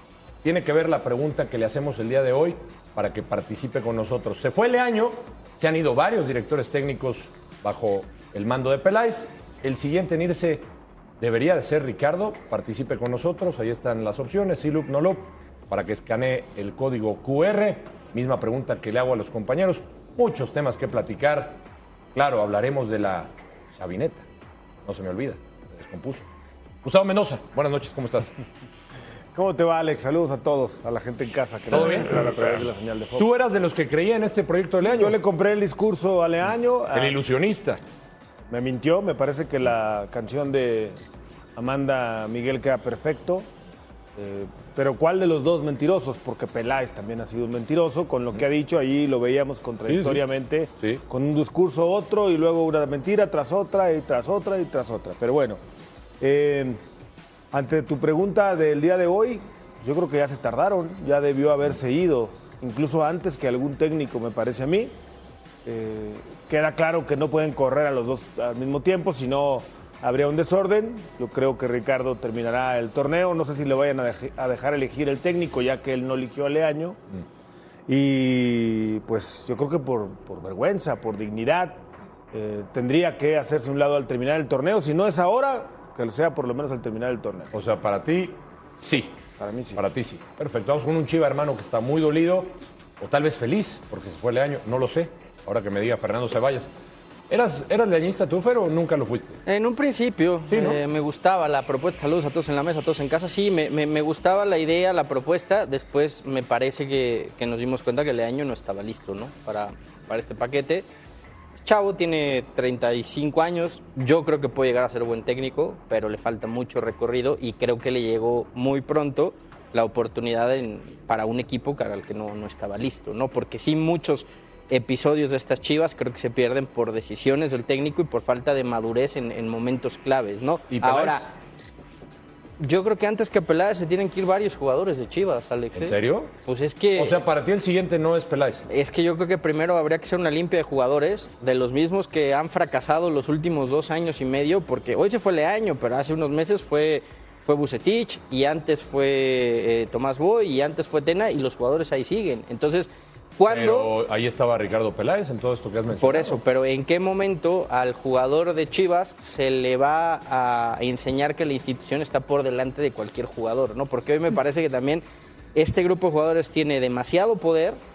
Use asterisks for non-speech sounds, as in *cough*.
tiene que ver la pregunta que le hacemos el día de hoy para que participe con nosotros. Se fue el año, se han ido varios directores técnicos bajo el mando de Peláez. El siguiente en irse debería de ser Ricardo. Participe con nosotros, ahí están las opciones, sí, Luke, no Luke, para que escanee el código QR. Misma pregunta que le hago a los compañeros. Muchos temas que platicar. Claro, hablaremos de la chavineta. No se me olvida, se descompuso. Gustavo Mendoza, buenas noches, ¿cómo estás? *laughs* ¿Cómo te va, Alex? Saludos a todos, a la gente en casa. Que ¿Todo nos bien? entra a través de la señal de Fox. Tú eras de los que creía en este proyecto de Leaño. Yo le compré el discurso a Leaño. El ilusionista. Me mintió, me parece que la canción de Amanda Miguel queda perfecto. Eh, pero ¿cuál de los dos mentirosos? Porque Peláez también ha sido un mentiroso, con lo que ha dicho, ahí lo veíamos contradictoriamente, con un discurso otro y luego una mentira tras otra y tras otra y tras otra. Pero bueno, eh, ante tu pregunta del día de hoy, yo creo que ya se tardaron, ya debió haberse ido, incluso antes que algún técnico, me parece a mí. Eh, queda claro que no pueden correr a los dos al mismo tiempo, si no habría un desorden. Yo creo que Ricardo terminará el torneo. No sé si le vayan a, dej- a dejar elegir el técnico, ya que él no eligió a Leaño. Mm. Y pues yo creo que por, por vergüenza, por dignidad, eh, tendría que hacerse un lado al terminar el torneo. Si no es ahora, que lo sea por lo menos al terminar el torneo. O sea, para ti, sí. Para mí sí. Para ti sí. Perfecto. Vamos con un Chiva, hermano, que está muy dolido o tal vez feliz porque se fue el año. No lo sé. Ahora que me diga Fernando Ceballos. ¿Eras, eras leañista tú, Fer, o nunca lo fuiste? En un principio eh, me gustaba la propuesta, saludos a todos en la mesa, a todos en casa, sí, me, me- me gustaba la idea, la propuesta, después me parece que, que nos dimos cuenta que el año no estaba listo ¿no? Para, para este paquete. Chavo tiene 35 años, yo creo que puede llegar a ser buen técnico, pero le falta mucho recorrido y creo que le llegó muy pronto la oportunidad en- para un equipo para el que no, no estaba listo, ¿no? Porque sí muchos episodios de estas chivas creo que se pierden por decisiones del técnico y por falta de madurez en, en momentos claves, ¿no? ¿Y Peláez? Ahora, yo creo que antes que Peláez se tienen que ir varios jugadores de Chivas, Alex. ¿En ¿eh? serio? Pues es que... O sea, para ti el siguiente no es Peláez. Es que yo creo que primero habría que hacer una limpia de jugadores, de los mismos que han fracasado los últimos dos años y medio, porque hoy se fue Leaño, pero hace unos meses fue, fue Bucetich, y antes fue eh, Tomás Boy, y antes fue Tena, y los jugadores ahí siguen. Entonces, ¿cuándo? Pero ahí estaba Ricardo Peláez en todo esto que has mencionado. Por eso, pero ¿en qué momento al jugador de Chivas se le va a enseñar que la institución está por delante de cualquier jugador? ¿no? Porque hoy me parece que también este grupo de jugadores tiene demasiado poder